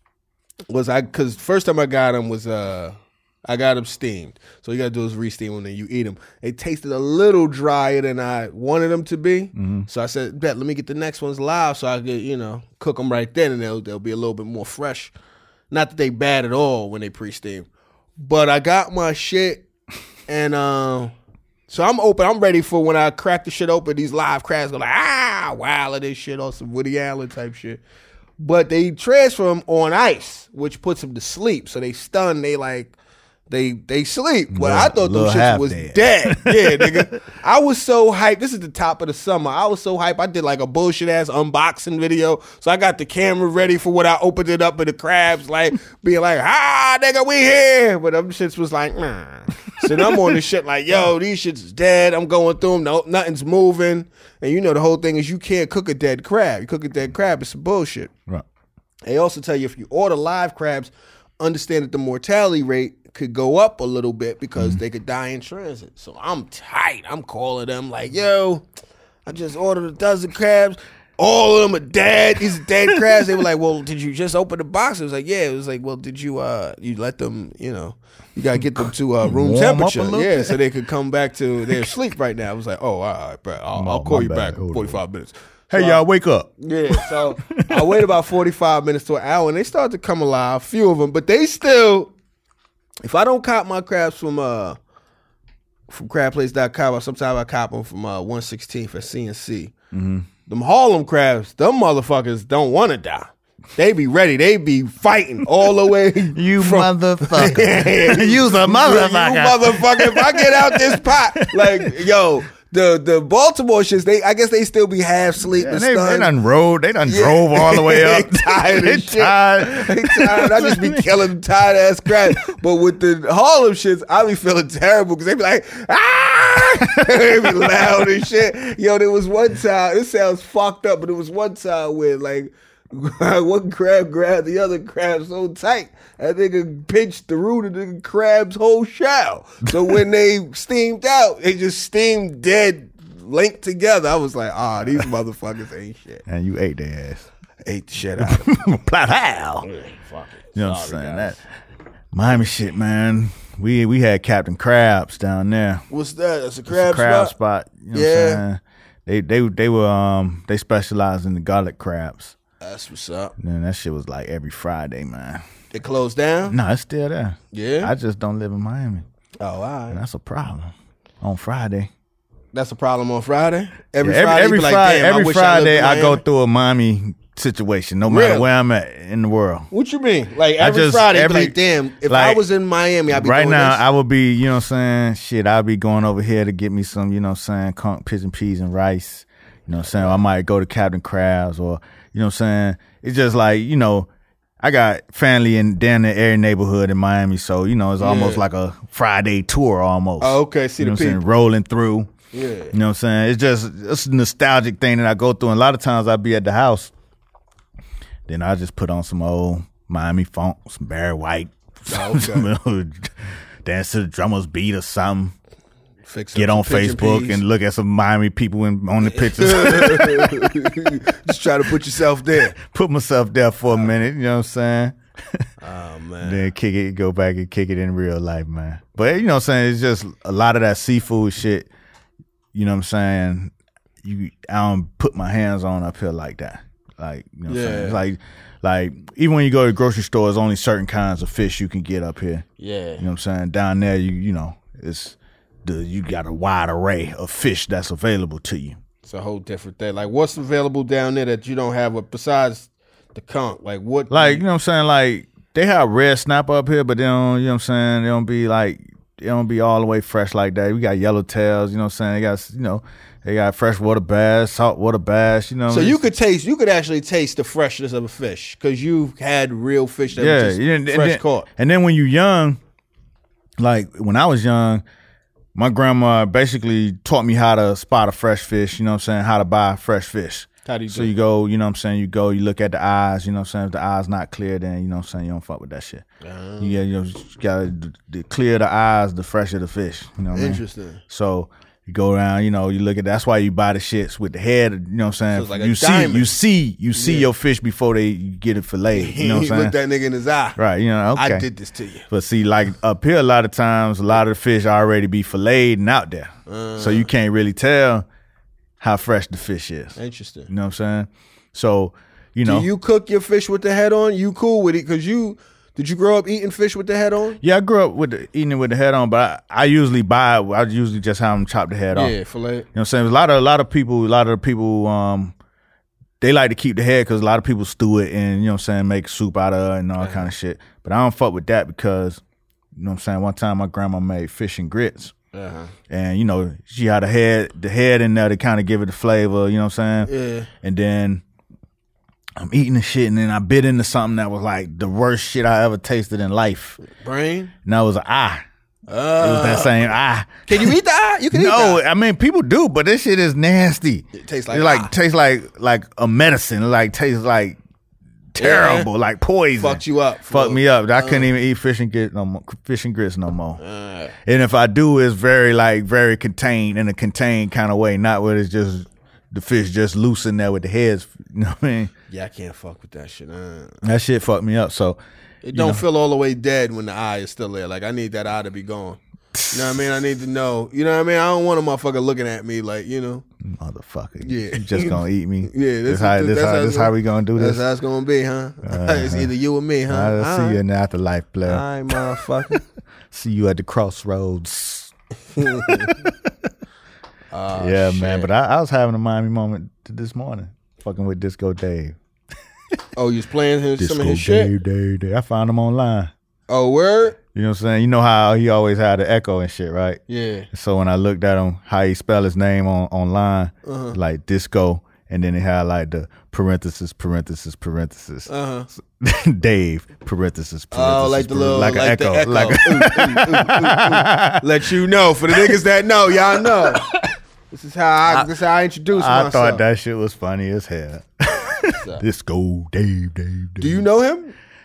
was I because first time I got them was uh. I got them steamed. So all you gotta do is re-steam them and you eat them. They tasted a little drier than I wanted them to be. So I said, "Bet, let me get the next ones live so I could, you know, cook them right then, and they'll they'll be a little bit more fresh. Not that they bad at all when they pre-steam, but I got my shit, and um, so I'm open. I'm ready for when I crack the shit open. These live crabs go like ah, wow, this shit on some Woody Allen type shit. But they transfer them on ice, which puts them to sleep. So they stun. They like they they sleep. But I Little- thought them little shits half was dead. dead. Yeah, nigga. I was so hyped. This is the top of the summer. I was so hyped. I did like a bullshit ass unboxing video. So I got the camera ready for what I opened it up and the crabs like being like, ah, nigga, we here. But them shits was like, nah. So then I'm on this shit like, yo, these shits is dead. I'm going through them. No, nothing's moving. And you know the whole thing is you can't cook a dead crab. You cook a dead crab, it's some bullshit. Right. They also tell you if you order live crabs, understand that the mortality rate could go up a little bit because Mm-hmm. they could die in transit. So I'm tight. I'm calling them like, yo, I just ordered a dozen crabs. all of them are dead. These are dead crabs. They were like, well, did you just open the box? It was like, yeah. It was like, well, did you uh, you let them, you know, you gotta get them to uh, room Warm up a temperature, little yeah, bit. so they could come back to their sleep right now. I was like, oh, all right, bro, I'll, No, I'll call my you bad. back Hold in on. forty five minutes. Hey y'all, wake up! Yeah, so I wait about 45 minutes to an hour and they start to come alive, a few of them, but they still if I don't cop my crabs from uh from crabplace.com or sometimes I cop them from uh 116th at CNC. Mm-hmm. Them Harlem crabs, them motherfuckers don't want to die. They be ready. They be fighting all the way. You motherfucker! You's a You motherfucker. If I get out this pot, like, yo, the the Baltimore shits, they I guess they still be half asleep And and they, they stunned. done rode, they done drove all the way up. They tired They as shit. tired. They tired. I just be killing tired ass crap. But with the Harlem shits, I be feeling terrible because they be like, ah, they be loud and shit. Yo, there was one time. It sounds fucked up, but it was one time where like. One crab grabbed the other crab so tight, that nigga pinched the root of the crab's whole shell. So when they steamed out, they just steamed dead, linked together. I was like, ah, these motherfuckers ain't shit. And you ate their ass. Ate the shit out of 'em. Plow how? You Fuck it. know what I'm saying? That Miami shit, man. We we had Captain Krabs down there. What's that? That's a It's a crab, crab spot. spot. You know what Yeah. I'm saying? They they they were um they specialized in the garlic crabs. That's what's up. And then that shit was like every Friday, man. It closed down. No, it's still there. Yeah. I just don't live in Miami. oh, all right. And that's a problem. On Friday. That's a problem on Friday. Every Yeah, every Friday, every you be like, Friday, "Damn, I every wish Friday I, I, lived in go Miami." through a Miami situation, no matter Really? where I'm at in the world. What you mean? Like I every just- Friday, you be every- like, damn. If I like, was in Miami, I'd be right doing now this. I would be, you know what I'm saying? Shit, I'd be going over here to get me some, you know what I'm saying, conch, pigeon peas and rice. You know what I'm saying? Or I might go to Captain Crabs or you know what I'm saying? It's just like, you know, I got family in down the area neighborhood in Miami, so you know, it's almost like a Friday tour almost. Oh, okay. See you know the what I'm saying? people. Rolling through. Yeah. You know what I'm saying? It's just it's a nostalgic thing that I go through. And a lot of times I'd be at the house, then I just put on some old Miami funk, some Barry White, Oh, okay. dance to the drummers beat or something. Fix Get up on some pigeon Facebook peas. and look at some Miami people in, on the pictures. just try to put yourself there. Put myself there for a minute. You know what I'm saying? Oh man. Then kick it, go back and kick it in real life, man. But you know what I'm saying? It's just a lot of that seafood shit. You know what I'm saying? You, I don't put my hands on up here like that. Like you know, what I'm saying? Yeah. It's like, like even when you go to the grocery store, there's only certain kinds of fish you can get up here. Yeah. You know what I'm saying? Down there, you you know, it's the you got a wide array of fish that's available to you. It's a whole different thing. Like, what's available down there that you don't have? With, besides the conch, like what? Like, you know what I'm saying? Like they have red snapper up here, but they don't, you know what I'm saying? They don't be like they don't be all the way fresh like that. We got yellowtails, you know what I'm saying? They got you know, they got freshwater bass, saltwater bass, you know. So you it's- could taste, you could actually taste the freshness of a fish because you've had real fish that yeah, was just yeah, and, and fresh then, caught. And then when you young, like when I was young, my grandma basically taught me how to spot a fresh fish, you know what I'm saying, how to buy fresh fish. How do you so do you go, you know what I'm saying, you go, you look at the eyes, you know what I'm saying, if the eyes not clear, then you know what I'm saying, you don't fuck with that shit. Ah. You, gotta- you know, you gotta d- d- clear the eyes, the fresher the fish, you know what I mean? Interesting. So you go around, you know, you look at that's why you buy the shits with the head, you know what I'm saying? it's like a you see diamond. you see you see your fish before they get it filleted, you know what he I'm saying? looked that nigga in his eye. Right, you know, okay. I did this to you. But see, like up here, a lot of times, a lot of the fish already be filleted and out there, Uh. so you can't really tell how fresh the fish is. You Interesting. know what I'm saying? So, you know, Do you cook your fish with the head on? You cool with it? Cause you did you grow up eating fish with the head on? yeah, I grew up with the, eating it with the head on, but I, I usually buy. it- I usually just have them chop the head off. You fillet. know what I'm saying? A lot of a lot of people, a lot of people, um, they like to keep the head because a lot of people stew it and you know what I'm saying, make soup out of it and all kind of shit. But I don't fuck with that because you know what I'm saying. One time, my grandma made fish and grits. Uh-huh. and you know she had a head the head in there to kind of give it the flavor you know what i'm saying Yeah. and then i'm eating the shit and then i bit into something that was like the worst shit i ever tasted in life Brain. and that was an eye it Uh, was that same eye can you eat the eye? You can eat no the eye. i mean people do but this shit is nasty it tastes like ah. it like eye. tastes like like a medicine it like tastes like terrible like poison Fucked you uh. up. Fuck me up. I couldn't even eat fish and grits no more. Fish and grits no more. Uh. and if I do, it's very like very contained in a contained kind of way, not where it's just the fish just loose in there with the heads. You know what I mean? Yeah, I can't fuck with that shit. Uh, That shit fucked me up. So it don't feel all the way dead when the eye is still there. Like I need that eye to be gone. You know what I mean? I need to know. You know what I mean? I don't want a motherfucker looking at me like you know. motherfucker, Yeah. you just gonna eat me. Yeah, this how this, how, this how we gonna do That's this. how it's gonna be, huh? it's either you or me, huh? I'll All see you right. in the afterlife, player. All right, motherfucker. See you at the crossroads. Ah, yeah, man. But I, I was having a Miami moment t- this morning, fucking with Disco Dave. oh, you was playing his, some Disco of his Dave, shit. Dave, Dave. I found him online. Oh, word. You know what I'm saying? You know how he always had the echo and shit, right? Yeah. So when I looked at him, how he spell his name on online, Uh-huh. like Disco, and then it had like the parenthesis, parenthesis, parenthesis, Uh huh. Dave, parenthesis, parenthesis, Oh, like the parenthesis, little like, a the echo. Ooh, ooh, like a- ooh, ooh, ooh. Let you know for the niggas that know, y'all know. This is how I, this is how I introduce I myself. thought that shit was funny as hell. Disco Dave, Dave, Dave. Do you know him?